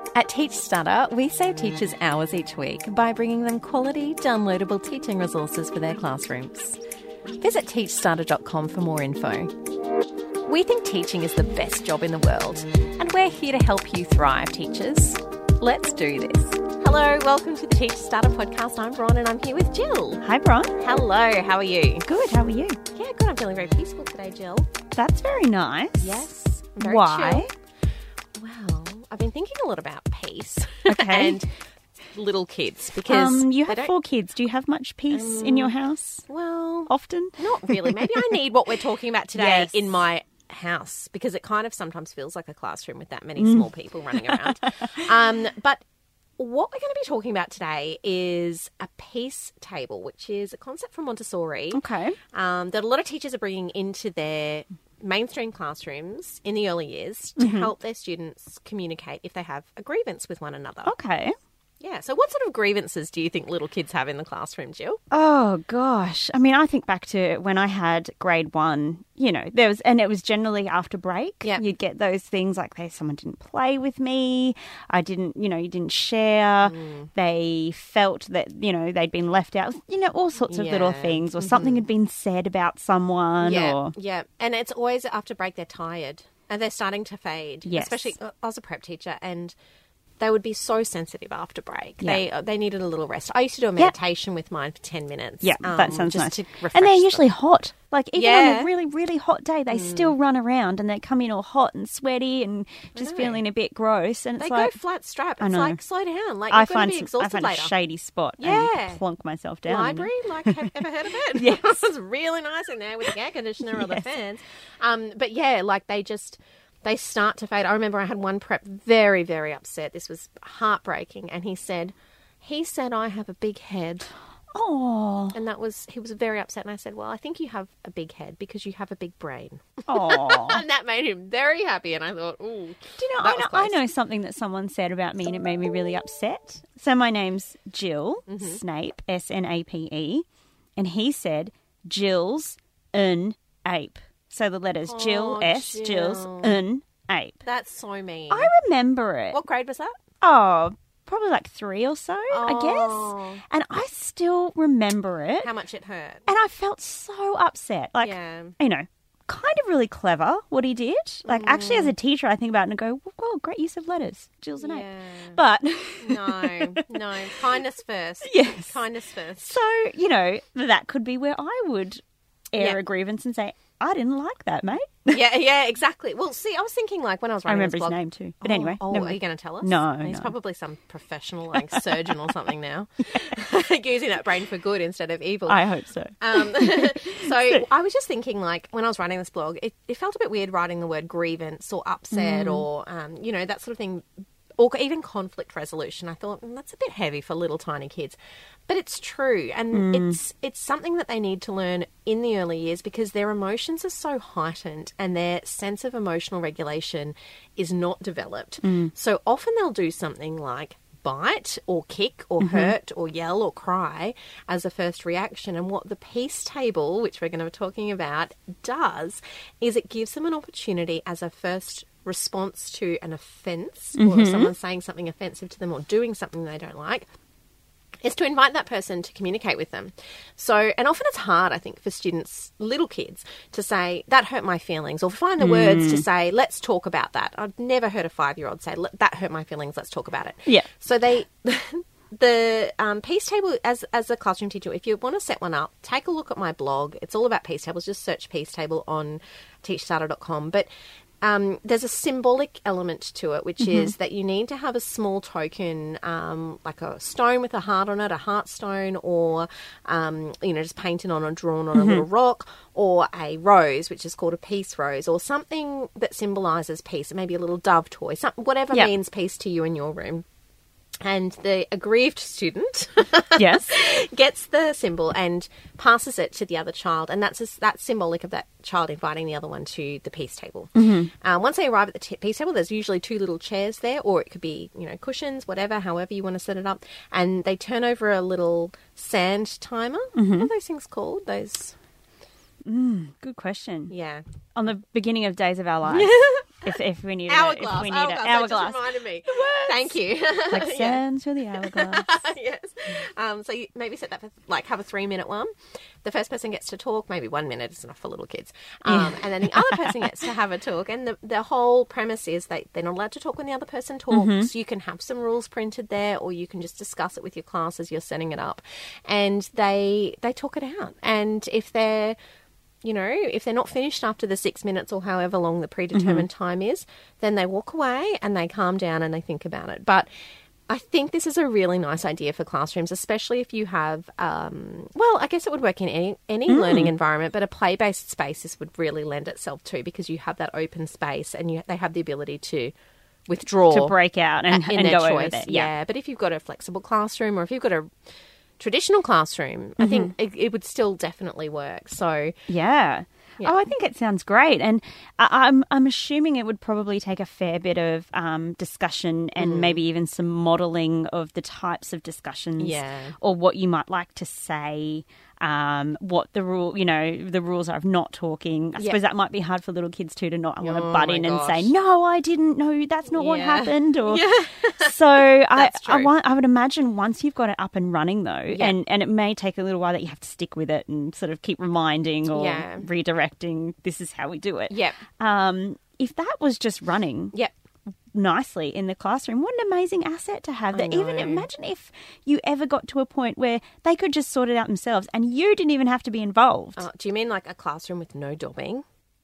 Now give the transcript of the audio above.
At Teach Starter, we save teachers hours each week by bringing them quality, downloadable teaching resources for their classrooms. Visit teachstarter.com for more info. We think teaching is the best job in the world, and we're here to help you thrive, teachers. Let's do this. Hello, welcome to the Teach Starter podcast. I'm Bron and I'm here with Jill. Hi, Bron. Hello, how are you? Good. How are you? Yeah, good. I'm feeling very peaceful today, Jill. That's very nice. Yes. I'm very Why? chill. Well, I've been thinking a lot about peace Okay. and little kids because Um, you they have don't- four kids. Do you have much peace in your house Well, often? not really. Maybe I need what we're talking about today Oh. Yes. in my house because it kind of sometimes feels like a classroom with that Mm. many small people running around. um, but what we're going to be talking about today is a peace table, which is a concept from Montessori Okay. um, that a lot of teachers are bringing into their mainstream classrooms in the early years Mm-hmm. to help their students communicate if they have a grievance with one another. Okay. Yeah. So, what sort of grievances do you think little kids have in the classroom, Jill? Oh gosh. I mean, I think back to when I had grade one. You know, there was, and it was generally after break. Yeah. You'd get those things like, "Hey, someone didn't play with me. I didn't, you know, you didn't share." They felt that you know they'd been left out. You know, all sorts of little Yeah. things, or something had been said about someone, Yeah. or Yeah. And it's always after break, they're tired and they're starting to fade. Yes. Especially, uh, I was a prep teacher and. They would be so sensitive after break. They they needed a little rest. I used to do a meditation with mine for ten minutes. Yeah, that um, sounds just nice. To and they're refresh usually hot. Like even on Yeah. a really, really hot day, they still run around and they come in all hot and sweaty and know. just feeling a bit gross. And They it's like go flat strap. It's know. like slow down. Like I you're going find to be some, I exhausted find later. a shady spot Yeah. and plonk myself down. and- Library, like have you ever heard of it? Yes. it's really nice in there with the air conditioner or the fans. Um, but yeah, like they just they start to fade. I remember I had one prep very very upset. This was heartbreaking, and he said. He said, I have a big head. Oh, And that was, he was very upset. And I said, Well, I think you have a big head because you have a big brain. oh. And that made him very happy. And I thought, Ooh. Do you know, That I was know, I close. know something that someone said about me and it made me really upset. So my name's Jill Snape, S N A P E, and he said Jill's an ape. So the letters Jill Oh, S Jill's Jill. an ape. That's so mean. I remember it. what grade was that? Oh, probably like three or so, I Oh. guess. And I still remember it. How much it hurt. And I felt so upset. Like, Yeah. you know, kind of really clever what he did. Like, actually, Mm. as a teacher, I think about it and go, well, great use of letters. Jill's an ape. Yeah. But. No, no. Kindness first. Yes. Kindness first. So, you know, that could be where I would air Yeah. a grievance and say, I didn't like that, mate. Yeah, yeah, exactly. Well, see, I was thinking like when I was I writing remember this his blog- name too. But Oh, anyway. oh, never are you mind. going to tell us? No, he's no. probably some professional like surgeon or something now, using that brain for good instead of evil. I hope so. Um, so I was just thinking, like, when I was writing this blog, it, it felt a bit weird writing the word grievance or upset or, um, you know, that sort of thing, or even conflict resolution. I thought "Mm, that's a bit heavy for little tiny kids, but it's true, and it's it's something that they need to learn in the early years because their emotions are so heightened and their sense of emotional regulation is not developed. So often they'll do something like bite or kick or hurt or yell or cry as a first reaction. And what the peace table, which we're going to be talking about, does is it gives them an opportunity as a first response to an offense or someone saying something offensive to them or doing something they don't like is to invite that person to communicate with them. So, and often it's hard, I think, for students, little kids, to say, that hurt my feelings, or find the words to say, let's talk about that. I've never heard a five year old say, "Let- that hurt my feelings, let's talk about it. Yeah. So they, the um, peace table, as, as a classroom teacher, if you want to set one up, take a look at my blog. It's all about peace tables. Just search peace table on teachstarter.com. But um, there's a symbolic element to it, which is that you need to have a small token, um, like a stone with a heart on it, a heart stone, or um, you know, just painted on or drawn on a little rock, or a rose, which is called a peace rose, or something that symbolises peace, maybe a little dove toy, some, whatever Yeah. means peace to you in your room. And the aggrieved student yes. gets the symbol and passes it to the other child, and that's that's symbolic of that child inviting the other one to the peace table. Mm-hmm. Um, once they arrive at the t- peace table, there's usually two little chairs there, or it could be you know cushions, whatever, however you want to set it up, and Mm-hmm. they turn over a little sand timer. What are those things called? Those Good question. Yeah. On the beginning of Days of Our Lives. if, if we need a- if Hourglass. we need hourglass. a- That just hourglass. reminded me. Thank you. Like sands through the hourglass. yes. Um, so you maybe set that for like have a three minute one. The first person gets to talk, maybe one minute is enough for little kids. Um, and then the other person gets to have a talk. And the, the whole premise is that they're not allowed to talk when the other person talks. You can have some rules printed there, or you can just discuss it with your class as you're setting it up. And they they talk it out. And if they're you know, if they're not finished after the six minutes or however long the Mm-hmm. predetermined time is, then they walk away and they calm down and they think about it. But I think this is a really nice idea for classrooms, especially if you have, um, well, I guess it would work in any, any Mm. learning environment, but a play based space this would really lend itself to because you have that open space and you, they have the ability to withdraw to break out and, in and their go choice. over there. yeah. but if you've got a flexible classroom or if you've got a traditional classroom, I think Mm-hmm. it, it would still definitely work. So Yeah. Yeah. Oh, I think it sounds great, and I- I'm I'm assuming it would probably take a fair bit of um, discussion Mm-hmm. and maybe even some modelling of the types of discussions, Yeah. or what you might like to say, um, what the rule, you know, the rules are of not talking. I Yeah. suppose that might be hard for little kids too to not want to Oh butt my in gosh. and say, "No, I didn't know that's not what Yeah. happened," or so I, That's I true. want. I would imagine once you've got it up and running though, and and it may take a little while that you have to stick with it and sort of keep reminding or Yeah. redirecting. This is how we do it. Yep. Um, if that was just running Yep. nicely in the classroom, what an amazing asset to have. That even know. imagine if you ever got to a point where they could just sort it out themselves, and you didn't even have to be involved. Uh, do you mean like a classroom with no dobbing?